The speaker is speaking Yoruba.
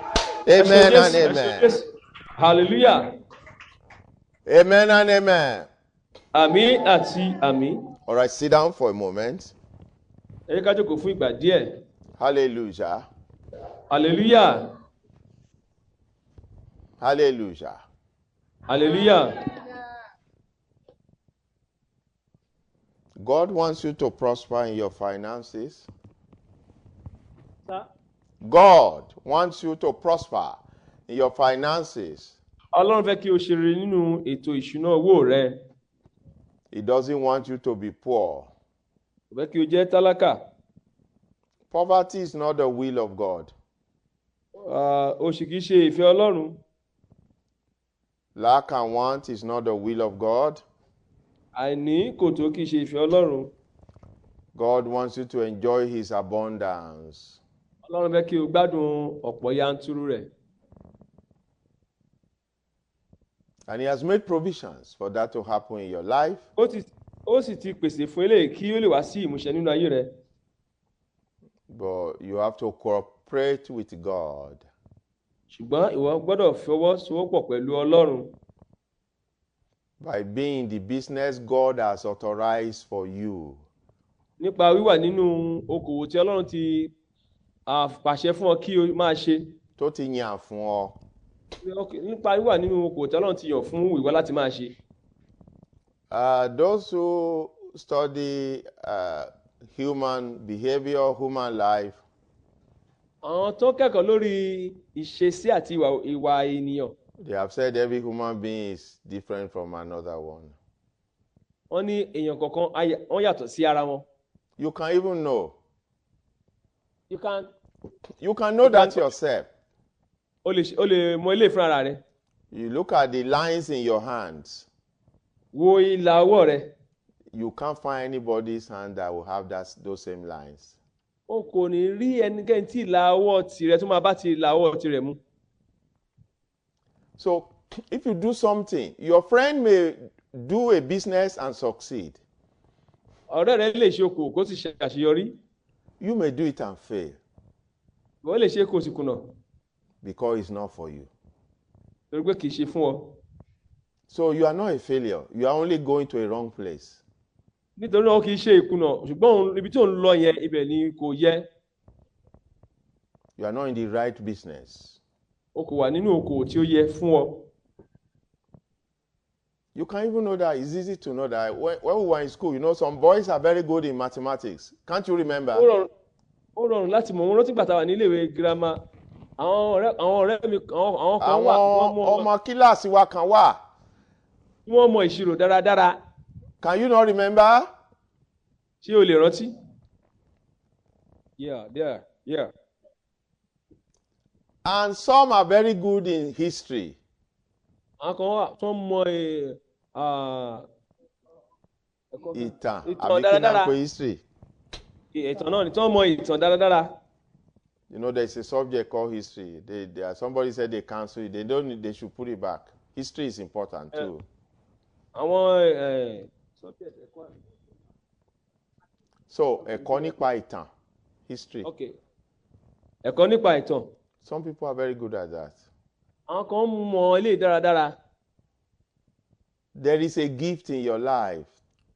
Ẹ ṣé Amen and Jésù, ẹ ṣé amen. Jésù. hallelujah Amen and amen. àmín àti àmín All right, sit down for a moment. ẹ jẹ́ ká jókòó fún ìgbà díẹ̀ Hallelujah. hallelujah Hallelujah. hallelujah God wants you to prosper in your finances. God wants you to prosper in your finances. ọlọ́run fẹ́ kí o ṣe rere nínú ètò ìṣúná owó rẹ He doesn't want you to be poor. kò fẹ́ kí o jẹ́ tálákà Poverty is not the will of God. Ah, o sì kì í ṣe ìfẹ́ ọlọ́run Lack and want is not the will of God. àìní kò tó kì í ṣe ìfẹ́ ọlọ́run God wants you to enjoy His abundance. ọlọ́run fẹ́ kí o gbádùn ọ̀pọ̀ yanturu rẹ̀ And He has made provisions for that to happen in your life. ó ti ó sì ti pèsè fún eléyìí kí ó lè wá sí ìmúṣẹ nínú ayé rẹ But you have to cooperate with God. ṣùgbọ́n ìwọ gbọ́dọ̀ fọwọ́sowọ́pọ̀ pẹ̀lú ọlọ́run By being in the business God has authorized for you, nípa wíwà nínú okòwò tí ọlọ́run ti ah, pàṣẹ fún ọ kí o máa ṣe tó ti yàn fún ọ. nípa wíwà nínú okòwò tí ọlọ́run ti yàn fún ìwọ láti máa ṣe Uh, those who study uh, human behavior, human life, àwọn tó kẹ́kọ̀ọ́ lórí ìṣesí àti ìwà ìwà ènìyàn they have said every human being is different from another one. wọ́n ní èèyàn kọ̀ọ̀kan ayà- wọ́n yàtọ̀ sí ara wọn You can even know. you can You can know You can that know. yourself. o lè ṣe- o lè mọ ilé fún ara rẹ You look at the lines in your hands. wo ìlà ọwọ́ rẹ You can't find anybody's hand that will have that, those same lines. o kò ní rí ẹnikẹ́ni tí ìlà ọwọ́ tirẹ̀ tó máa bá ti ìlà ọwọ́ tirẹ̀ mu So if you do something, your friend may do a business and succeed. ọ̀rẹ́ rẹ lè ṣe okòwò kó sì ṣe àṣeyọrí You may do it and fail ìwọ lè ṣe kó o sì kùnà because it's not for you. torí pé kì í ṣe fún ọ So you are not a failure. You are only going to a wrong place. nítorí náà kì í ṣe ìkùnà ṣùgbọ́n òun- ibi tí òun lọ yẹn ibẹ̀ ni kò yẹ You are not in the right business. o kò wà nínú okòwò tí ó yẹ fún ọ You can even know that. It's easy to know that. When, when we were in school, you know, some boys are very good in mathematics. Can't you remember? ó rọrùn ó rọrùn láti mọ̀ wọ́n rántí gbàtà wà níléèwé girama àwọn ọ̀rẹ́ àwọn ọ̀rẹ́ mi àwọn àwọn kan wà tí Àwọn wọ́n mọ̀ ọmọ kíláàsì wa kan wà. tí wọ́n mọ̀ ìṣirò dáradára Can you not remember? ṣé o lè rántí. Yeah, yeah, yeah. And some are very good in history. àwọn kan wà tí wọ́n mọ̀ ẹ̀, ah, ẹ̀kọ́- Ìtàn Ìtàn àbí kí náà dáradára. pé history. ìtàn náà ni tí wọ́n mọ̀ ìtàn dáradára. You know, there's a subject called history. They, they are, somebody said they cancel it. They don't. need- They should put it back. History is important Yeah. too. àwọn eh, ẹ̀, subject ẹ̀kọ́ àná. So ẹ̀kọ́ nípa ìtàn, history. ok ẹ̀kọ́ nípa ìtàn Some people are very good at that. àwọn kan mọ̀ ilé dáradára There is a gift in your life.